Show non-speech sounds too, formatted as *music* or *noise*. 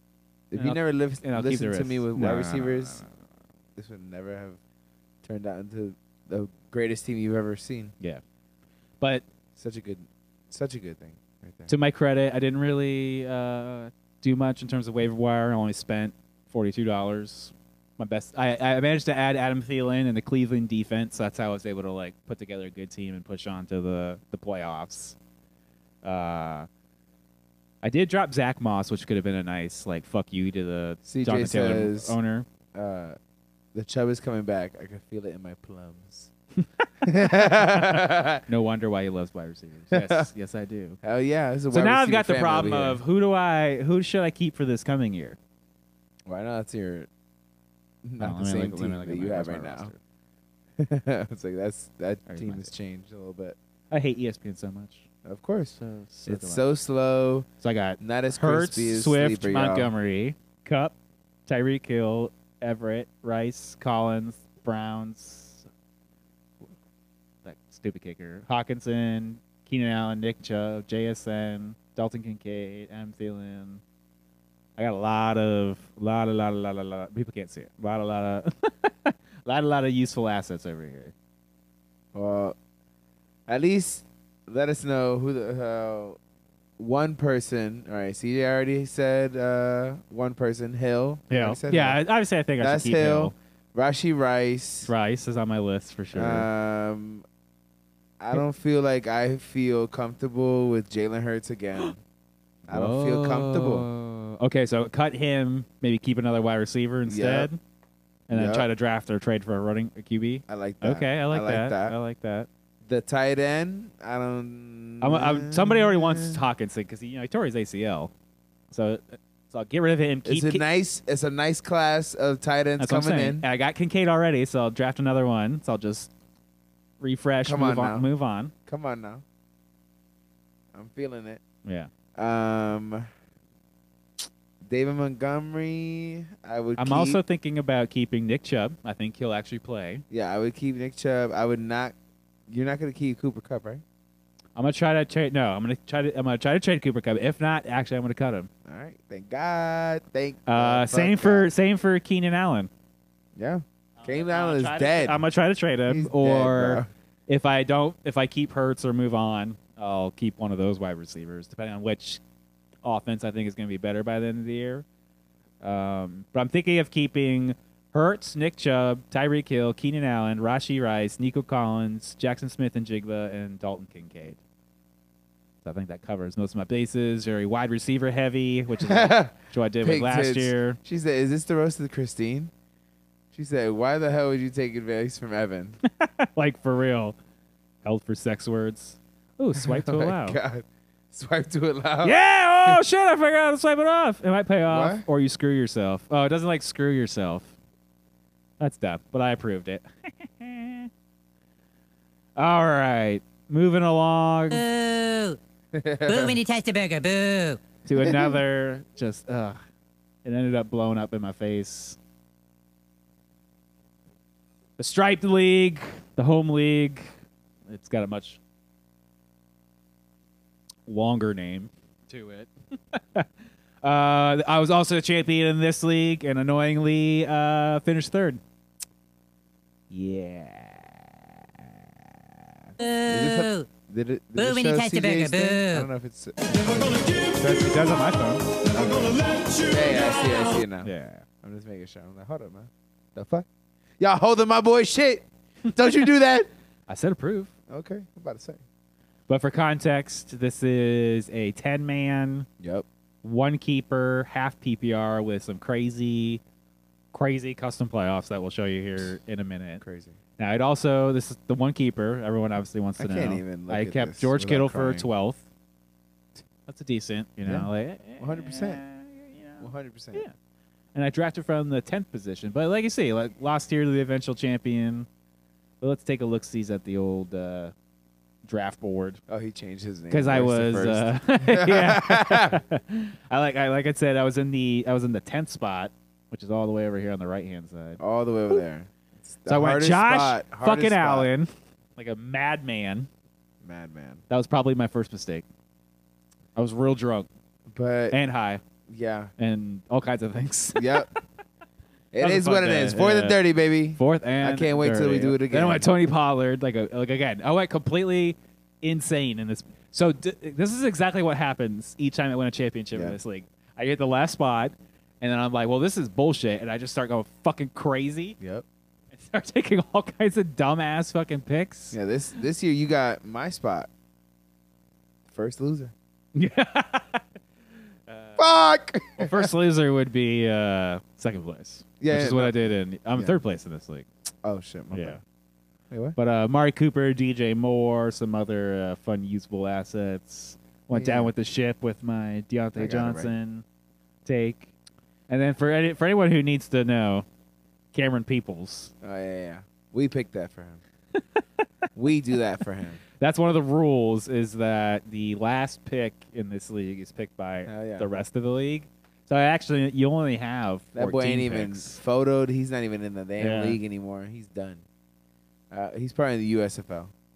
And If you I'll- never liv- and I'll keep listened the to me rest. with No, wide no, no, no, no, receivers, this would never have turned out into the greatest team you've ever seen. Yeah. But Such a good, such a good thing right there. to my credit, I didn't really uh, do much in terms of waiver wire. I only spent forty-two dollars. My best. I, I managed to add Adam Thielen and the Cleveland defense. That's how I was able to like put together a good team and push on to the the playoffs. Uh, I did drop Zach Moss, which could have been a nice like fuck you to the CJ Jonathan Taylor says- owner. uh, the chub is coming back. I can feel it in my plums. Hell No wonder why he loves wide *laughs* receivers. Yes, yes, I do. yeah! This is a So wide now I've receiver got the family problem over here. of who do I who should I keep for this coming year? why not? That's your Oh, not let the me same look- let me team look that at you my- have my right now. roster. *laughs* it's like that's that I team remind has changed a little bit. I hate E ESPN so much. Of course, So, so it's so slow, so I got not as Hurts, crispy as Swift, sleeper, y'all. Montgomery, Cup, Tyreek Hill, Everett, Rice, Collins, Browns, that stupid kicker, Hawkinson, Keenan Allen, Nick Chubb, JSN, Dalton Kincaid, M. Thielen. I got a lot of, lot, a lot, a lot, a lot. People can't see it. A lot, a lot of, *laughs* lot, a lot of useful assets over here. Well, Uh, at least let us know who the hell one person. All right, see, I already said uh, one person. Hill. I already said yeah. Hill. Obviously, I think I That's should keep Hill. Rashi Rice. Rice is on my list for sure. Um, I don't feel like I feel comfortable with Jalen Hurts again. I don't feel comfortable. Whoa. Okay, so cut him. Maybe keep another wide receiver instead, and then Yep. try to draft or trade for a running a QB. I like that. Okay, I like, that. I like that. The tight end. I don't. I'm, I'm, somebody already wants Hawkinson because he, you know, he tore his ACL. So, so I'll get rid of him. Keep, It's a keep- nice. It's a nice class of tight ends that's what I'm coming saying. in. And I got Kincaid already, so I'll draft another one. So I'll just refresh, Come move on on, now. move on. Come on now. I'm feeling it. Yeah. Um, David Montgomery, I would. I'm keep. also thinking about keeping Nick Chubb. I think he'll actually play. Yeah, I would keep Nick Chubb. I would not. You're not gonna keep Cooper Cup, right? I'm gonna try to trade. No, I'm gonna try to. I'm gonna try to trade Cooper Cup. If not, actually, I'm gonna cut him. All right. Thank God. Thank. Uh, motherfucker same for same for Keenan Allen. Yeah. Keenan I'm Allen is gonna try to- dead. *laughs* I'm gonna try to trade him, He's dead, or bro. if I don't, if I keep Hurts or move on, I'll keep one of those wide receivers, depending on which offense I think is gonna be better by the end of the year. Um, but I'm thinking of keeping Hurts, Nick Chubb, Tyreek Hill, Keenan Allen, Rashi Rice, Nico Collins, Jackson Smith and Jigba, and Dalton Kincaid. So I think that covers most of my bases. Very wide receiver heavy, which is *laughs* what I did with Pig last tits. year. She said, "Is this the roast of Christine?" She said, "Why the hell would you take advice from Evan?" *laughs* like for real. Held for sex words. *laughs* Ooh, swipe to oh my allow. God. Swipe to allow. Yeah. *laughs* Oh shit! I forgot to swipe it off. It might pay off, What? or you screw yourself. Oh, it doesn't like screw yourself. That's dumb, but I approved it. *laughs* All right, moving along Boo! Boo when you taste a burger, boo! *laughs* to another. Just ugh, it ended up blowing up in my face. The striped league, the home league. It's got a much longer name to it. *laughs* Uh, I was also a champion in this league and annoyingly uh, finished third. Yeah. Boo! Did it, did Boo it when you show touch the CJ's burger, thing? I boo. don't know if it's. It does on my phone. Yeah, yeah, I see, I see it now. Yeah. I'm just making sure. I'm like, hold up, man. The fuck? Y'all holding my boy shit. Don't you do that? I said approve. Okay, I'm about to say. But for context, this is a 10 man, Yep. one keeper, half PPR with some crazy, crazy custom playoffs that we'll show you here in a minute. Crazy. Now, it also, this is the one keeper. Everyone obviously wants to I know. can't even look I at kept this George without Kittle crying. for 12th. That's a decent, you know, Yeah. like eh, 100%. eh, you know. 100%. Yeah. And I drafted from the tenth position. But like I say, like lost here to the eventual champion. But let's take a look sees at the old uh, draft board. Oh, he changed his name. Because I was First to first. uh, *laughs* *laughs* yeah. I like I like I said, I was in the I was in the tenth spot, which is all the way over here on the right hand side. all the way over there. It's uh, the so I went hardest Josh spot, hardest fucking spot. Allen. Like a madman. Madman. That was probably my first mistake. I was real drunk But and high yeah, and all kinds of things. yep. *laughs* That It was a is fun what it day, is. Fourth yeah. and thirty, baby. Fourth and can't wait till we 30. do it Then again. I went Tony Pollard, like a, like again. I went completely insane in this. So d- this is exactly what happens each time I win a championship Yeah. in this league. I get the last spot, and then I'm like, well, this is bullshit, and I just start going fucking crazy *laughs* Yep. and start taking all kinds of dumbass fucking picks. Yeah. This this year you got my spot. First *laughs* loser. *laughs* Fuck. Well, first loser would be uh, second place, Yeah, which yeah, is what no. I did in. I'm Yeah. third place in this league. Oh shit. My Yeah. bad. Wait, what? But uh, Mari Cooper, DJ Moore, some other uh, fun usable assets. Went Yeah. down with the ship with my I got it Deontay right. Johnson take. And then for any, for anyone who needs to know, Cameron Peoples. Oh yeah, yeah, yeah. We picked that for him. *laughs* we do that for him. That's one of the rules is that the last pick in this league is picked by Hell yeah. the rest of the league. So actually, you only have That boy 14 ain't even picks. photoed. He's not even in the damn Yeah. league anymore. He's done. Uh, he's probably in the USFL.